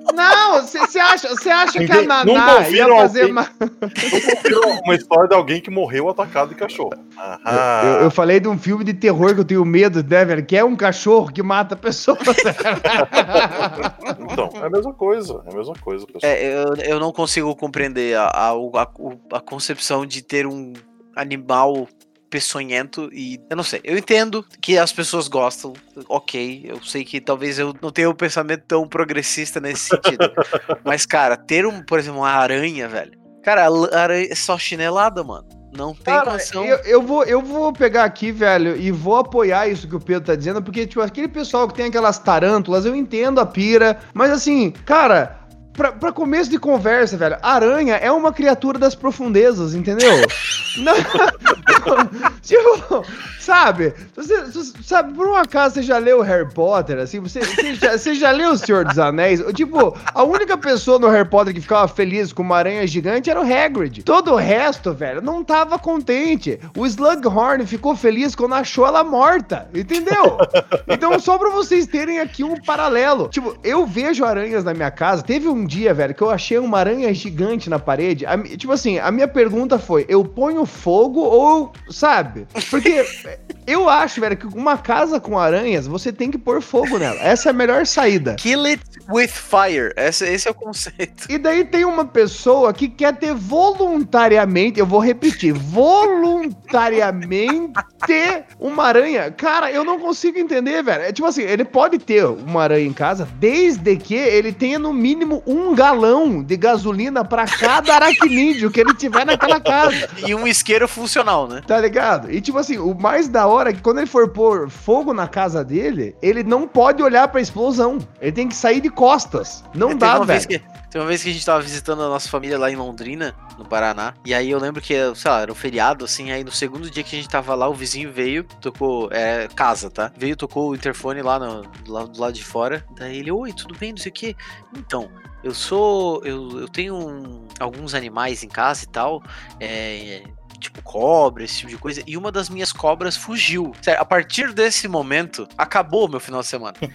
Não, você acha, você acha que a nunca Naná ia ouviram fazer alguém- mal? uma história de alguém que morreu atacado de cachorro. Aham. Eu, eu falei de um filme de terror que eu tenho medo, né, velho? Que é um cachorro que mata pessoas. Então, é a mesma coisa. É a mesma coisa, pessoal. É, eu, eu não consigo compreender a, a, a, a concepção de ter um animal peçonhento e eu não sei, eu entendo que as pessoas gostam, ok, eu sei que talvez eu não tenha um pensamento tão progressista nesse sentido, mas cara, ter um, por exemplo, uma aranha, velho, cara, a aranha é só chinelada, mano, não tem Cara, condição. eu, eu vou, eu vou pegar aqui, velho, e vou apoiar isso que o Pedro tá dizendo, porque, tipo, aquele pessoal que tem aquelas tarântulas, eu entendo a pira, mas assim, cara. Pra, pra começo de conversa, velho, aranha é uma criatura das profundezas, entendeu? Não, tipo, sabe? Você, você- sabe, por um acaso você já leu Harry Potter, assim? Você, você, já, você já leu O Senhor dos Anéis? Tipo, a única pessoa no Harry Potter que ficava feliz com uma aranha gigante era o Hagrid. Todo o resto, velho, não tava contente. O Slughorn ficou feliz quando achou ela morta, entendeu? Então, só pra vocês terem aqui um paralelo. Tipo, eu vejo aranhas na minha casa. Teve um dia, velho, que eu achei uma aranha gigante na parede. A tipo assim, a minha pergunta foi: eu ponho fogo ou, sabe? Porque Eu acho, velho, que uma casa com aranhas, você tem que pôr fogo nela. Essa é a melhor saída. Kill it with fire. Esse, esse é o conceito. E daí tem uma pessoa que quer ter voluntariamente, eu vou repetir, voluntariamente uma aranha. Cara, eu não consigo entender, velho. É tipo assim, ele pode ter uma aranha em casa desde que ele tenha no mínimo um galão de gasolina para cada aracnídeo que ele tiver naquela casa. E um isqueiro funcional, né? Tá ligado? E tipo assim, o mais da hora é que quando ele for pôr fogo na casa dele, ele não pode olhar pra explosão. Ele tem que sair de costas. Não É, dá, velho. que Tem uma vez que a gente tava visitando a nossa família lá em Londrina, no Paraná. E aí eu lembro que, sei lá, era um feriado, assim. Aí no segundo dia que a gente tava lá, o vizinho veio, tocou. É, casa, tá? Veio, tocou o interfone lá, no, lá do lado de fora. Daí ele, oi, tudo bem, não sei o quê. Então. Eu sou. Eu, eu tenho um- alguns animais em casa e tal. É, tipo cobra, esse tipo de coisa. E uma das minhas cobras fugiu. Sério, a partir desse momento, acabou meu final de semana.